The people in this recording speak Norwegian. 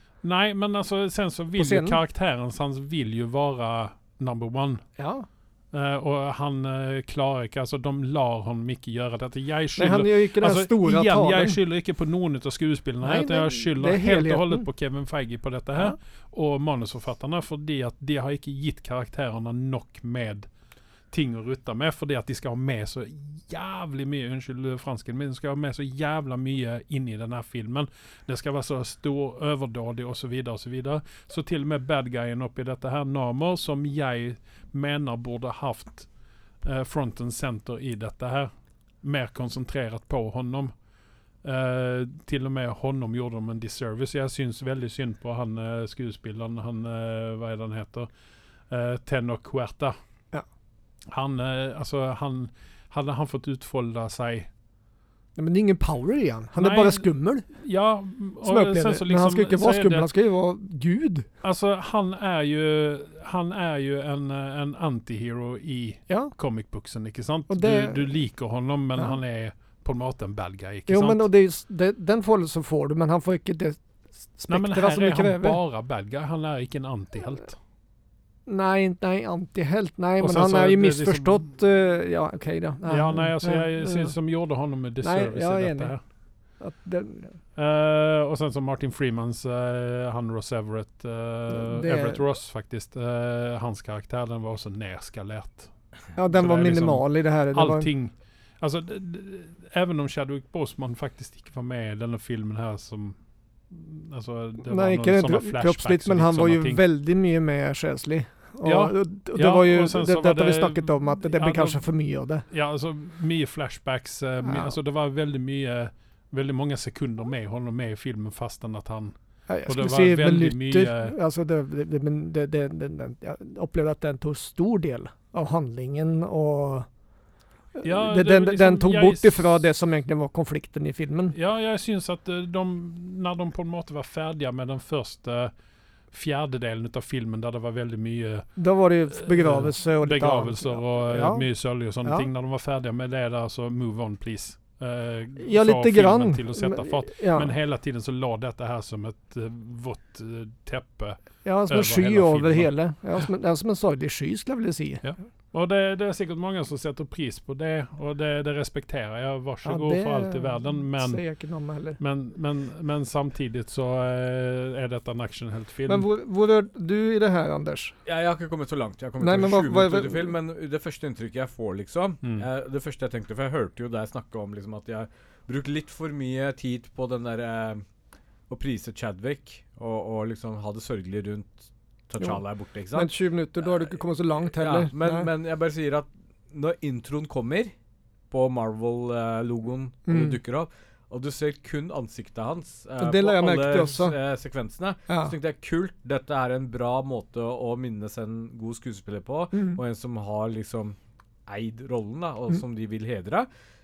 Nej, men alltså sen så På vill ju scenen? karaktären, så han vill ju vara number one. Ja. Eh, och han eh, klarar inte, alltså de lar honom inte göra detta. Jag Nej, skyller, han gör ju inte den här alltså, stora igen, talen. jag skyller inte på någon av skådespelarna Nej, här, utan nej, jag det skyller är helt helheten. och hållet på Kevin Feige på detta här. Ja. Och manusförfattarna, för det att de har inte gett karaktärerna nog med ting att rutta med, för det att de ska ha med så jävligt mycket, undskyld fransken, men de ska ha med så jävla mycket in i den här filmen. Det ska vara så stor, överdådig och så vidare och så vidare. Så till och med bad guyen uppe i detta här, Namor, som jag menar borde haft eh, front and center i detta här. Mer koncentrerat på honom. Eh, till och med honom gjorde de en disservice. Jag syns väldigt synd på han eh, skådespelaren, han, eh, vad är det han heter? Eh, Tenno Huerta. Ja. Han, eh, alltså han, hade han fått utfolda sig. Nej, men det är ingen power i han. Han Nej, är bara skummel. Ja, Som jag upplever det. Men han ska ju inte så vara är det- skummel, han ska ju vara gud. Alltså han är ju, han är ju en, eh, en antihero i Ja. comic booksen, icke sant? Och det- Du, du liker honom men Ja. han är på något en bad guy, icke Jo sant? men och det är, ju s- det, den får så får du, men han får inte det Nej men spektra här som är du han kräver. bara bad guy, han är icke en antihelt. Nej, nej, antihelt. Nej, Och men sen han så är är det ju liksom- missförstått. eh, ja, okej då. Ja nej alltså jag ja. syns som gjorde honom en disservice jag i är enig. detta här. Att den, Eh, och sen som Martin Freemans, eh, han Ross Everett, eh, Det- Everett Ross faktiskt, eh, hans karaktär den var så nerskalert. ja, den Så var det är liksom minimal i det här. Det var, allting. Alltså, d- d- även om Chadwick Boseman faktiskt inte var med i den här filmen här som... Alltså, det nej, var inte någon det såna dro- flashbacks kroppsligt, och men lite han var såna ju ting. väldigt mycket mer själslig. Och, Ja. och, det Ja, var ju, och sen det, så var detta vi det- snackat om, att det, ja, blir de- kanske för mycket av det. Ja, alltså mycket flashbacks. eh, my- Ja. Alltså det var väldigt mycket... Väldigt många sekunder med honom med i filmen fastän att han... Ja, Jag Och det skulle var se väldigt minuter. Alltså det, det, det, men det, det, det, det, jag upplevde att den tog stor del av handlingen och Ja, det, det var den, liksom- den tog jag bort är- ifrån det som egentligen var konflikten i filmen. Ja, jag syns att eh, de... När de på något sätt var färdiga med den första fjärdedelen av filmen där det var väldigt mycket eh, Då var det ju begravelse och lite annat. begravelser och ja. Ja. mycket sörje och sånt. Ja. När de var färdiga med det där så move on please. Eh, Ja, få lite filmen grann. Till att sätta Men- fart. Ja, Men hela tiden så la detta här som ett eh, vått eh, täppe. ja som över en sky hela över filmen. hela. Ja, som, en- ja, som en sorglig sky skulle jag vilja se. Och det, det är säkert många som sätter pris på det och det, det respekterar jag. Varsågod för allt i världen. Men, Säger jag inte om heller. men, men, men samtidigt så eh, är detta en actionhjältefilm. Men vore- vore du i det här Anders? Jeg, jeg har ikke kommet så langt. Jeg har kommet Nei, til men hva- 20 hva- minutter til film, men det første inntrykket jeg får, liksom Mm. jeg, Det første jeg tenkte, for jeg hørte jo deg snakke om liksom, at jeg har brukt litt for mye tid på den derre Å prise Chadwick og, og liksom ha det sørgelig rundt T'Challa er borte, ikke sant? Eh, Men 20 minuter, då har du inte kommit så långt heller. Ja, men, Nej. men jeg bare sier at når introen kommer på eh, Marvel-logoen, og Mm. det dukker opp, og du ser kun ansiktet hans eh, Og det la jeg merke til s- også. eh, sekvensene, ja. så tenkte jeg kult, dette er en bra måte å minnes en god skuespiller på, Mm. og en som har liksom eid rollen, da, og Mm. som de vil hedre.